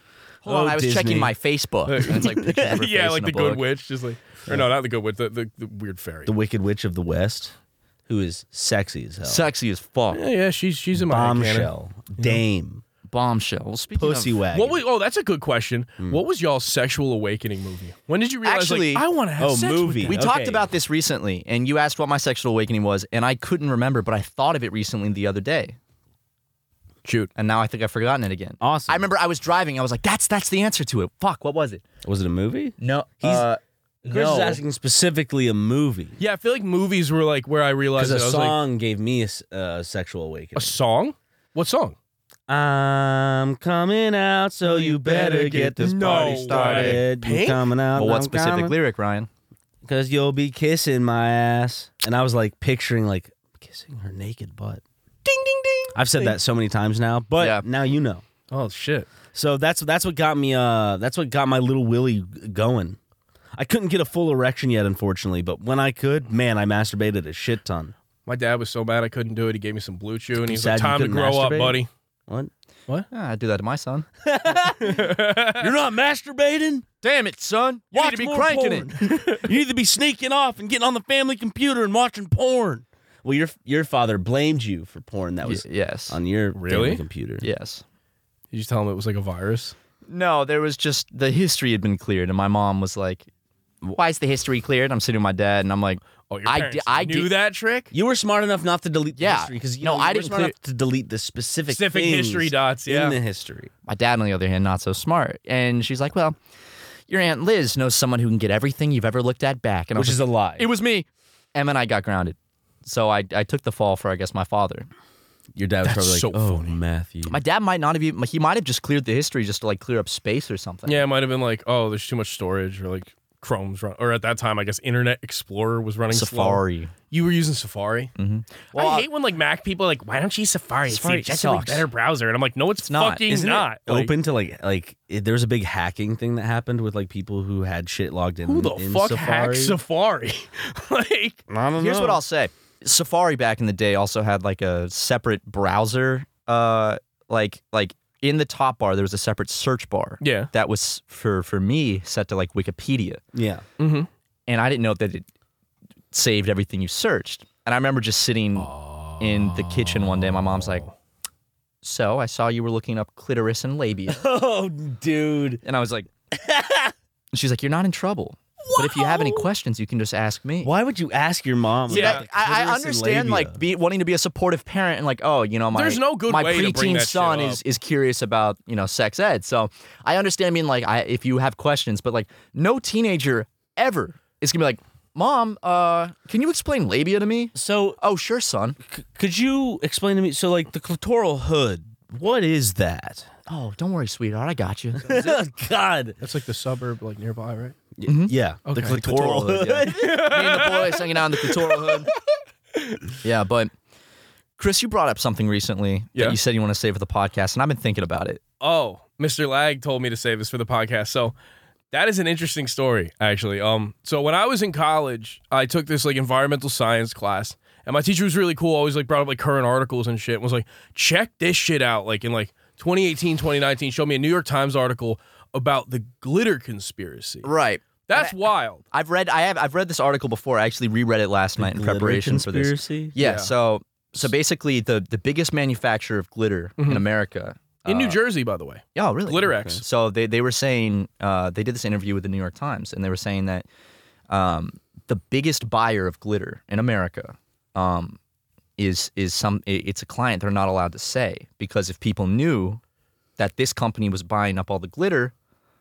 Hold on, Oh, I was Disney. checking my Facebook. And it's like pictures of her yeah, face like in the a book. Good Witch, just like or no, not the Good Witch, the, the, the weird fairy. the Wicked Witch of the West, who is sexy as hell. Sexy as fuck. yeah, yeah, she's she's in my head canon. Bombshell, dame, Bombshell. Well, speaking pussy of, wagon. What was? Oh, that's a good question. Hmm. What was y'all's sexual awakening movie? When did you realize? Actually- like, I want to have Oh, sex with movie. that? We Okay. talked about this recently, and you asked what my sexual awakening was, and I couldn't remember, but I thought of it recently the other day, Shoot. and now I think I've forgotten it again. Awesome. I remember I was driving. I was like, "That's that's the answer to it." Fuck, what was it? Was it a movie? No, He's- uh, Chris no. is asking specifically a movie Yeah, I feel like movies were like where I because realized a it. I was like song gave me a s- uh, sexual a awakening. song. What song? I'm coming out, so you better get this No party way. started. You're Pink? coming out. Well, what specific lyric, Ryan? Because you'll be kissing my ass, and I was like picturing like kissing her naked butt. Ding ding ding. I've said that so many times now, but Yeah. now you know. Oh shit. So that's that's what got me. Uh, that's what got my little Willy going. I couldn't get a full erection yet, unfortunately, but when I could, man, I masturbated a shit ton. My dad was so mad I couldn't do it. He gave me some blue chew and he's Sad like, you "Time to couldn't grow up, masturbate? buddy." What? Ah, I do that to my son. You're not masturbating. Damn it, son! You Watch more porn. you need to be sneaking off and getting on the family computer and watching porn. Well, your your father blamed you for porn that was yes, on your family Really? computer. yes. Did you tell him it was like a virus? No, there was just the history had been cleared, and my mom was like, "Why is the history cleared?" I'm sitting with my dad, and I'm like, Oh, your I parents di- I knew di- that trick. You were smart enough not to delete the Yeah. history because you No, know, you I were didn't smart clear- enough to delete the specific Specific things history dots, yeah. in the history. My dad, on the other hand, not so smart. And she's like, Well, your Aunt Liz knows someone who can get everything you've ever looked at back. And I Which was is a like, lie. It was me. Em and I got grounded. So I, I took the fall for, I guess, my father. Your dad was probably like, so "Oh, Matthew, My dad might not have even, he might have just cleared the history just to like clear up space or something. Yeah, it might have been like, "Oh, there's too much storage," or like Chrome's run, or at that time, I guess Internet Explorer was running slow. Safari. You were using Safari. Mm-hmm. I hate when like Mac people are like, why don't you use Safari? Safari it's such a like, sucks." better browser. And I'm like, no, it's, not. fucking Isn't it not. Like, open to like like it, there was a big hacking thing that happened with like people who had shit logged in. Who the in fuck Safari. hacks Safari? like, Here's what I'll say Safari back in the day also had like a separate browser, uh, like, like, in the top bar, there was a separate search bar. Yeah. That was for for me set to like Wikipedia. Yeah, and I didn't know that it saved everything you searched. And I remember just sitting in the kitchen one day. My mom's like, "So I saw you were looking up clitoris and labia," Oh, dude. and I was like, and "She's like, you're not in trouble. But if you have any questions, you can just ask me." Why would you ask your mom? Yeah. about the I, I clitoris and understand labia? like be, wanting to be a supportive parent and like oh you know my There's no good my way to preteen bring that shit son up. is is curious about you know sex ed so I understand being like I if you have questions but like no teenager ever is gonna be like mom uh can you explain labia to me so. oh sure son C- could you explain to me? So like the clitoral hood. What is that? oh don't worry sweetheart I got you God. that's like the suburb, like nearby, right? Mm-hmm. Yeah. The Okay. clitoral hood. yeah. me and the boys hanging out in the clitoral hood yeah but Chris you brought up something recently Yeah. that you said you want to save for the podcast and I've been thinking about it Oh, Mr. Lag told me to save this for the podcast. So that is an interesting story, actually. Um, so when I was in college, I took this like environmental science class, and my teacher was really cool. Always like brought up like current articles and shit. And was like, check this shit out. Like in like 2018, 2019, showed me a New York Times article about the glitter conspiracy. right That's wild. I've read I have I've read this article before. I actually reread it last night in Glitter preparation for this. conspiracy? Yeah, Yeah. so so basically the the biggest manufacturer of glitter Mm-hmm. in America. In Uh, New Jersey, by the way. Oh, really? GlitterX. So they they were saying uh, they did this interview with the New York Times and they were saying that um, the biggest buyer of glitter in America um, is is some i- it's a client they're not allowed to say because if people knew that this company was buying up all the glitter